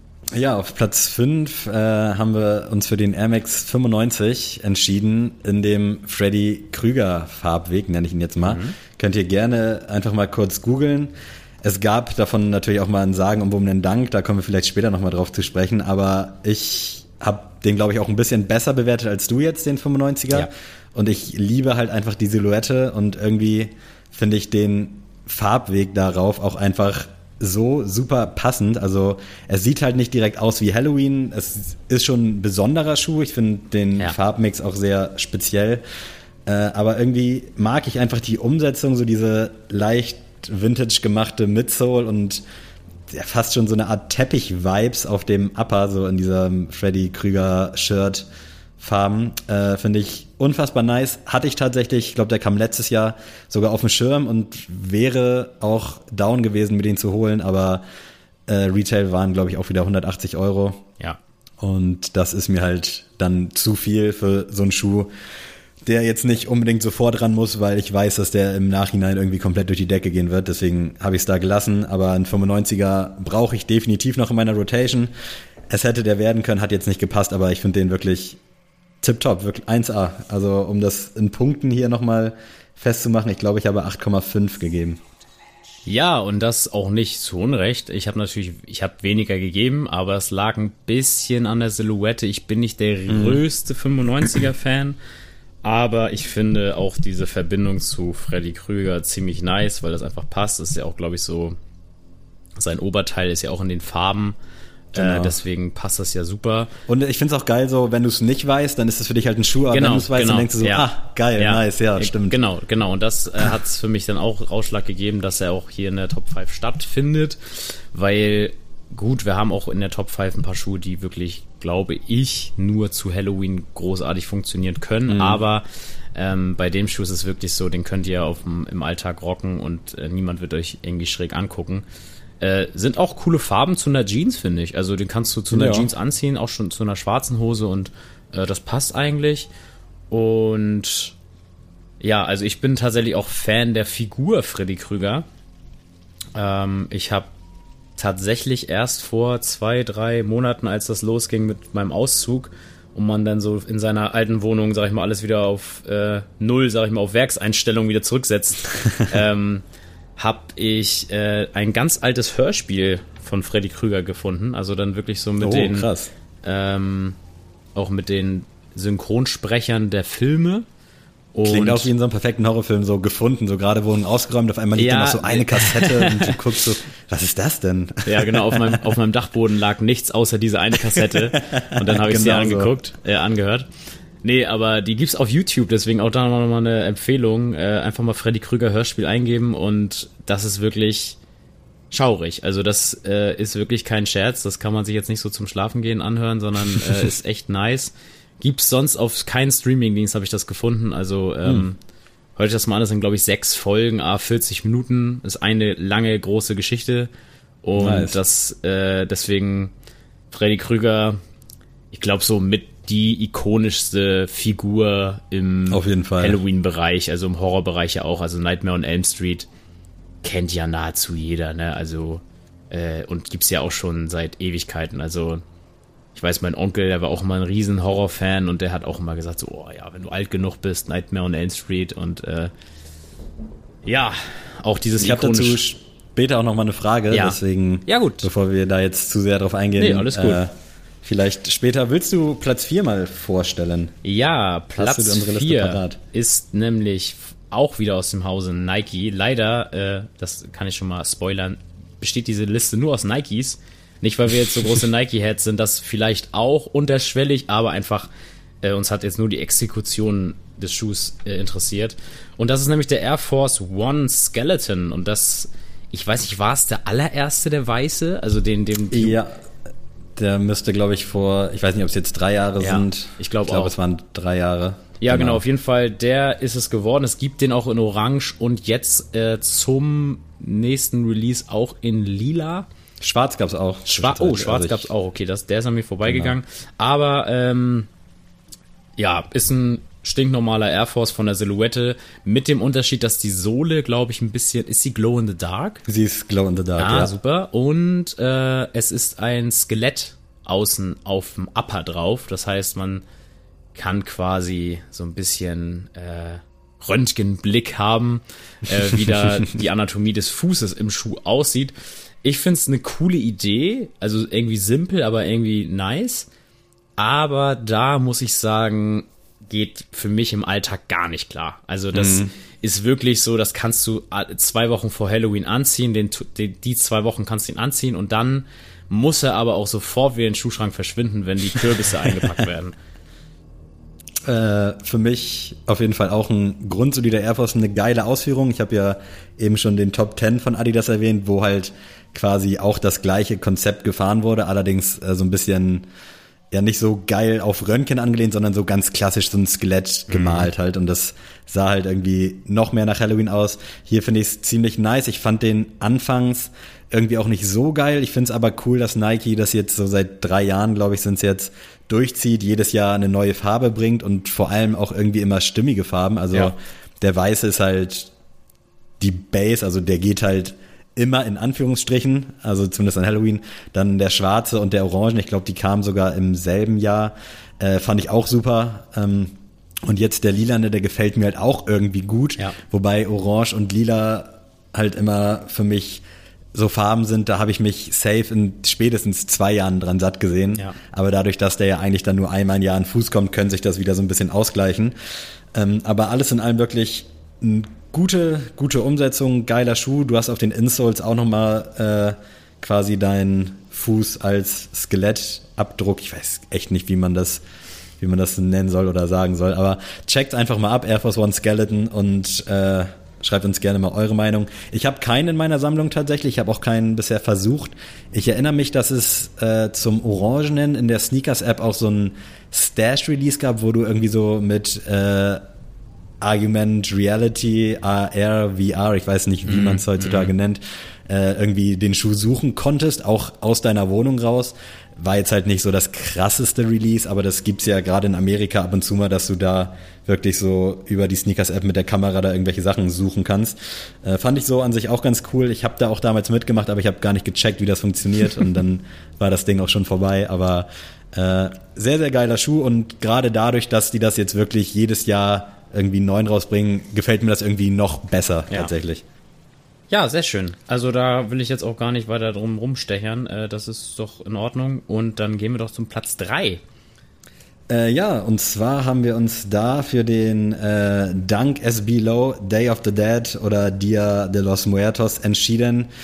Ja, auf Platz 5 äh, haben wir uns für den Air Max 95 entschieden, in dem Freddy Krüger Farbweg, nenne ich ihn jetzt mal. Mhm. Könnt ihr gerne einfach mal kurz googeln. Es gab davon natürlich auch mal einen Sagen um einen Dank, da kommen wir vielleicht später nochmal drauf zu sprechen, aber ich habe den, glaube ich, auch ein bisschen besser bewertet als du jetzt, den 95er. Ja. Und ich liebe halt einfach die Silhouette und irgendwie finde ich den Farbweg darauf auch einfach so super passend. Also es sieht halt nicht direkt aus wie Halloween. Es ist schon ein besonderer Schuh. Ich finde den ja. Farbmix auch sehr speziell. Äh, aber irgendwie mag ich einfach die Umsetzung, so diese leicht vintage gemachte Midsole und fast schon so eine Art Teppich-Vibes auf dem Upper, so in diesem Freddy Krüger-Shirt. Farben. Äh, Finde ich unfassbar nice. Hatte ich tatsächlich, ich glaube, der kam letztes Jahr sogar auf dem Schirm und wäre auch down gewesen, mir den zu holen, aber äh, Retail waren, glaube ich, auch wieder 180 Euro. Ja. Und das ist mir halt dann zu viel für so einen Schuh, der jetzt nicht unbedingt sofort ran muss, weil ich weiß, dass der im Nachhinein irgendwie komplett durch die Decke gehen wird. Deswegen habe ich es da gelassen. Aber ein 95er brauche ich definitiv noch in meiner Rotation. Es hätte der werden können, hat jetzt nicht gepasst, aber ich finde den wirklich tipptopp, wirklich 1A. Also um das in Punkten hier nochmal festzumachen, ich glaube, ich habe 8,5 gegeben. Ja, und das auch nicht zu Unrecht. Ich habe natürlich, ich habe weniger gegeben, aber es lag ein bisschen an der Silhouette. Ich bin nicht der mhm. größte 95er-Fan, aber ich finde auch diese Verbindung zu Freddy Krüger ziemlich nice, weil das einfach passt. Das ist ja auch, glaube ich, so, sein Oberteil ist ja auch in den Farben genau. Äh, deswegen passt das ja super. Und ich finde es auch geil, so wenn du es nicht weißt, dann ist es für dich halt ein Schuh, aber genau, wenn du es weißt, genau, dann denkst du so, ja. ah, geil, ja. nice, ja, stimmt. Genau, genau. Und das äh, hat es für mich dann auch Ausschlag gegeben, dass er auch hier in der Top 5 stattfindet, weil gut, wir haben auch in der Top 5 ein paar Schuhe, die wirklich, glaube ich, nur zu Halloween großartig funktionieren können, mhm. aber ähm, bei dem Schuh ist es wirklich so, den könnt ihr auf dem, im Alltag rocken und äh, niemand wird euch irgendwie schräg angucken. Äh, sind auch coole Farben zu einer Jeans, finde ich. Also den kannst du zu einer ja. Jeans anziehen, auch schon zu einer schwarzen Hose und äh, das passt eigentlich. Und ja, also ich bin tatsächlich auch Fan der Figur Freddy Krüger. Ähm, ich habe tatsächlich erst vor zwei, drei Monaten, als das losging mit meinem Auszug, und man dann so in seiner alten Wohnung, sag ich mal, alles wieder auf äh, Null, sag ich mal, auf Werkseinstellung wieder zurücksetzt, ähm, habe ich äh, ein ganz altes Hörspiel von Freddy Krüger gefunden. Also dann wirklich so mit oh, den krass. Ähm, auch mit den Synchronsprechern der Filme. Klingt auch wie in so einem perfekten Horrorfilm so gefunden, so gerade wurden ausgeräumt, auf einmal liegt Ja. da noch so eine Kassette und du guckst so, was ist das denn? Ja, genau, auf meinem, auf meinem Dachboden lag nichts außer diese eine Kassette. Und dann habe ich sie Genau so. angeguckt, äh, angehört. Nee, aber die gibt's auf YouTube, deswegen auch da nochmal eine Empfehlung. Äh, einfach mal Freddy Krüger Hörspiel eingeben und das ist wirklich schaurig. Also das äh, ist wirklich kein Scherz, das kann man sich jetzt nicht so zum Schlafen gehen anhören, sondern äh, ist echt nice. Gibt's sonst auf keinen Streamingdienst, habe ich das gefunden. Also ähm, Hm. hört euch das mal an, das sind glaube ich sechs Folgen, a 40 Minuten, ist eine lange große Geschichte. Und Nice. das äh, deswegen Freddy Krüger, ich glaube so mit die ikonischste Figur im. Halloween-Bereich, also im Horrorbereich ja auch, also Nightmare on Elm Street kennt ja nahezu jeder, ne? Also äh, und gibt's ja auch schon seit Ewigkeiten. Also ich weiß, mein Onkel, der war auch immer ein riesen Horrorfan und der hat auch immer gesagt, so, oh ja, wenn du alt genug bist, Nightmare on Elm Street und äh, ja, auch dieses Ich habe dazu später auch noch mal eine Frage, Ja. deswegen, Ja, gut. bevor wir da jetzt zu sehr drauf eingehen. Nee, alles gut. Äh, vielleicht später, willst du Platz 4 mal vorstellen? Ja, Platz du unsere Liste 4 parat? ist nämlich auch wieder aus dem Hause Nike. Leider, äh, das kann ich schon mal spoilern, besteht diese Liste nur aus Nikes. Nicht, weil wir jetzt so große Nike-Heads sind, das vielleicht auch unterschwellig, aber einfach äh, uns hat jetzt nur die Exekution des Schuhs äh, interessiert. Und das ist nämlich der Air Force One Skeleton. Und das, ich weiß nicht, war es der allererste, der weiße? Also den, den Ja. Der müsste, glaube ich, vor, ich weiß nicht, ob es jetzt drei Jahre Ja, sind. ich glaub ich glaube, auch. es waren drei Jahre. Ja, genau. auf jeden Fall, der ist es geworden. Es gibt den auch in Orange und jetzt äh, zum nächsten Release auch in Lila. Schwarz gab's auch. Schwa oh, schwarz Also gab's auch. Okay, das, der ist an mir vorbeigegangen. Aber ähm, ja, ist ein stinknormaler Air Force von der Silhouette mit dem Unterschied, dass die Sohle, glaube ich, ein bisschen ist sie glow in the dark. Sie ist Glow in the Dark, Ah, ja. super. Und äh, es ist ein Skelett außen auf dem Upper drauf. Das heißt, man kann quasi so ein bisschen äh, Röntgenblick haben, äh, wie da die Anatomie des Fußes im Schuh aussieht. Ich finde es eine coole Idee, also irgendwie simpel, aber irgendwie nice. Aber da muss ich sagen, geht für mich im Alltag gar nicht klar. Also das ist wirklich so, das kannst du zwei Wochen vor Halloween anziehen, den, den, die zwei Wochen kannst du ihn anziehen und dann muss er aber auch sofort wieder in den Schuhschrank verschwinden, wenn die Kürbisse eingepackt werden. Äh, für mich auf jeden Fall auch ein grundsolider Air Force, eine geile Ausführung. Ich habe ja eben schon den Top 10 von Adidas erwähnt, wo halt quasi auch das gleiche Konzept gefahren wurde, allerdings äh, so ein bisschen ja nicht so geil auf Röntgen angelehnt, sondern so ganz klassisch so ein Skelett gemalt halt und das sah halt irgendwie noch mehr nach Halloween aus. Hier finde ich es ziemlich nice. Ich fand den anfangs irgendwie auch nicht so geil. Ich finde es aber cool, dass Nike das jetzt so seit drei Jahren, glaube ich, sind es jetzt durchzieht, jedes Jahr eine neue Farbe bringt und vor allem auch irgendwie immer stimmige Farben. Also Ja. der Weiße ist halt die Base, also der geht halt immer in Anführungsstrichen, also zumindest an Halloween. Dann der Schwarze und der Orangen, ich glaube, die kamen sogar im selben Jahr, äh, fand ich auch super. Ähm, und jetzt der Lilane, der gefällt mir halt auch irgendwie gut, Ja. wobei Orange und Lila halt immer für mich so Farben sind, da habe ich mich safe in spätestens zwei Jahren dran satt gesehen. Ja. Aber dadurch, dass der ja eigentlich dann nur einmal im Jahr an Fuß kommt, können sich das wieder so ein bisschen ausgleichen. Ähm, aber alles in allem wirklich eine gute, gute Umsetzung, geiler Schuh. Du hast auf den Insoles auch nochmal äh, quasi deinen Fuß als Skelettabdruck. Ich weiß echt nicht, wie man das wie man das nennen soll oder sagen soll. Aber checkt einfach mal ab, Air Force One Skeleton und äh, schreibt uns gerne mal eure Meinung. Ich habe keinen in meiner Sammlung tatsächlich, ich habe auch keinen bisher versucht. Ich erinnere mich, dass es äh, zum Orangenen in der Sneakers-App auch so ein Stash-Release gab, wo du irgendwie so mit äh, Argument Reality, AR, VR, ich weiß nicht, wie man es heutzutage nennt, äh, irgendwie den Schuh suchen konntest, auch aus deiner Wohnung raus. War jetzt halt nicht so das krasseste Release, aber das gibt's ja gerade in Amerika ab und zu mal, dass du da wirklich so über die Sneakers-App mit der Kamera da irgendwelche Sachen suchen kannst. Äh, fand ich so an sich auch ganz cool. Ich habe da auch damals mitgemacht, aber ich habe gar nicht gecheckt, wie das funktioniert und dann war das Ding auch schon vorbei. Aber äh, sehr, sehr geiler Schuh und gerade dadurch, dass die das jetzt wirklich jedes Jahr irgendwie einen neuen rausbringen, gefällt mir das irgendwie noch besser Ja. tatsächlich. Ja, sehr schön. Also da will ich jetzt auch gar nicht weiter drum rumstechern. Äh, das ist doch in Ordnung. Und dann gehen wir doch zum Platz drei. Äh, ja, und zwar haben wir uns da für den äh, Dunk SB Low Day of the Dead oder Dia de los Muertos entschieden.